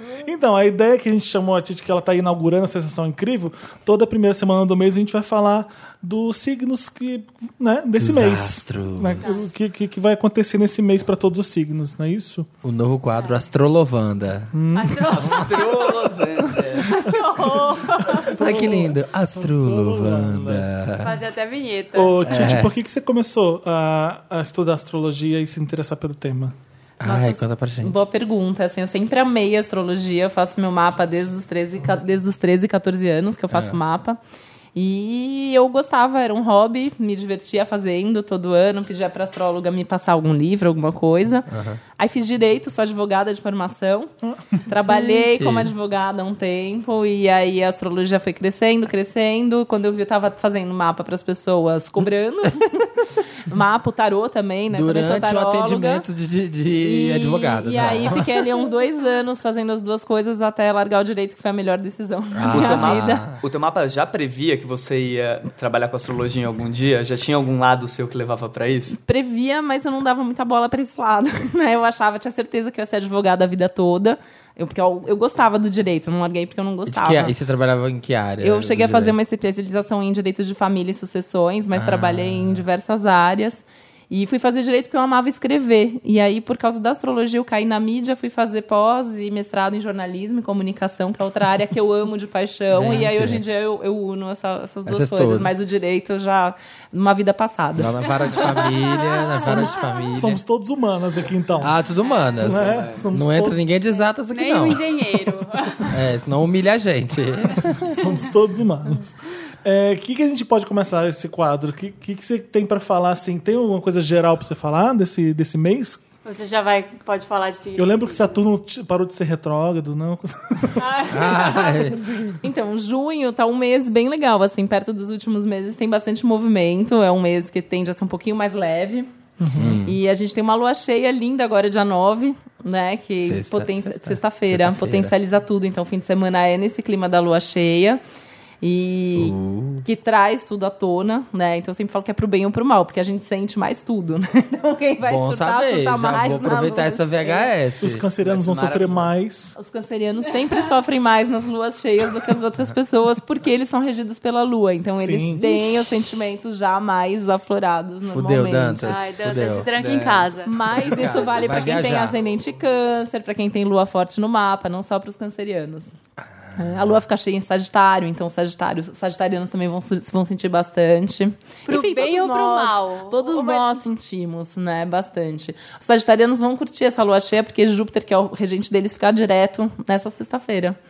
Então, a ideia que a gente chamou a Titi, que ela tá inaugurando essa sessão incrível, toda primeira semana do mês a gente vai falar dos signos que, né, desse Dos mês. astros. Né, o que, que, que vai acontecer nesse mês para todos os signos, não é isso? O novo quadro Astrolovanda. Hum. Hum. Astro... Olha que lindo. Astrolovanda. Fazer até vinheta. Ô, Titi, É. por que, que você começou a, a estudar astrologia e se interessar pelo tema? Ai, Nossa, conta pra gente. Boa pergunta, assim, eu sempre amei É. astrologia, eu faço meu mapa desde os 13, ca- desde os 13 14 anos que eu faço mapa. E eu gostava, era um hobby, me divertia fazendo todo ano, pedia pra astróloga me passar algum livro, alguma coisa. Aí fiz direito, sou advogada de formação. Trabalhei Ah, Gente. como advogada há um tempo e aí a astrologia foi crescendo, crescendo. Quando eu vi, eu tava fazendo mapa pras pessoas, cobrando. mapa, o tarô também, né? Também sou Durante o taróloga. atendimento de, de, de advogado. E né? aí fiquei ali uns dois anos fazendo as duas coisas até largar o direito, que foi a melhor decisão da Ah. minha O teu, mapa, vida. o teu mapa já previa que você ia trabalhar com astrologia em algum dia? Já tinha algum lado seu que levava pra isso? Previa, mas eu não dava muita bola pra esse lado. Né? Eu achava, tinha certeza que eu ia ser advogada a vida toda. Eu, porque eu, eu gostava do direito, eu não larguei porque eu não E de gostava. que- é e você trabalhava em que área? Eu cheguei a do fazer uma direito? especialização em direito de família e sucessões, mas Ah. trabalhei em diversas áreas. E fui fazer direito porque eu amava escrever. E aí, por causa da astrologia, eu caí na mídia, fui fazer pós e mestrado em jornalismo e comunicação, que é outra área que eu amo de paixão. e aí, Gente. hoje em dia, eu, eu uno essa- essas duas Essas coisas. todas. Mas o direito eu já, numa vida passada. Lá na vara de família, na vara de família. Somos todos humanas aqui, então. Ah, tudo humanas. É, somos não entra todos- ninguém de exatas aqui, Nem não. um engenheiro. É, não humilha a gente. Somos todos humanos. O que, que a gente pode começar esse quadro? O que, que, que você tem pra falar? Assim, tem alguma coisa geral pra você falar desse, desse mês? Você já vai, pode falar de signo. Eu lembro que Saturno t- parou de ser retrógrado, não? Ah, é. Então, junho tá um mês bem legal, assim, perto dos últimos meses tem bastante movimento, é um mês que tende a ser um pouquinho mais leve. Uhum. E a gente tem uma lua cheia linda agora, dia 9, né? Que Sexta, poten- sexta. sexta-feira Sexta-feira. potencializa tudo. Então, o fim de semana é nesse clima da lua cheia. E Uh. que traz tudo à tona, né? Então eu sempre falo que é pro bem ou pro mal, porque a gente sente mais tudo, né? Então quem vai Bom surtar, saber. surtar Já mais. vou na aproveitar lua essa cheia. VHS. Os cancerianos vão Mas sofrer mais. Os cancerianos sempre sofrem mais nas luas cheias do que as outras pessoas, porque eles são regidos pela lua. Então Sim. eles têm os sentimentos já mais aflorados normalmente. Fudeu, Dantas. Ai, Dantas, Fudeu. É. se tranca em Dantas. casa. Mas isso vale Vai pra quem tem viajar. ascendente câncer, pra quem tem lua forte no mapa, não só pros cancerianos. Ah. É, A lua fica cheia em Sagitário, então os sagitários, os sagitarianos também vão, su- vão sentir bastante. Pro bem todos ou pro nós- mal? Todos Ou vai- nós sentimos, né? Bastante. Os sagitarianos vão curtir essa lua cheia, porque Júpiter, que é o regente deles, fica direto nessa sexta-feira.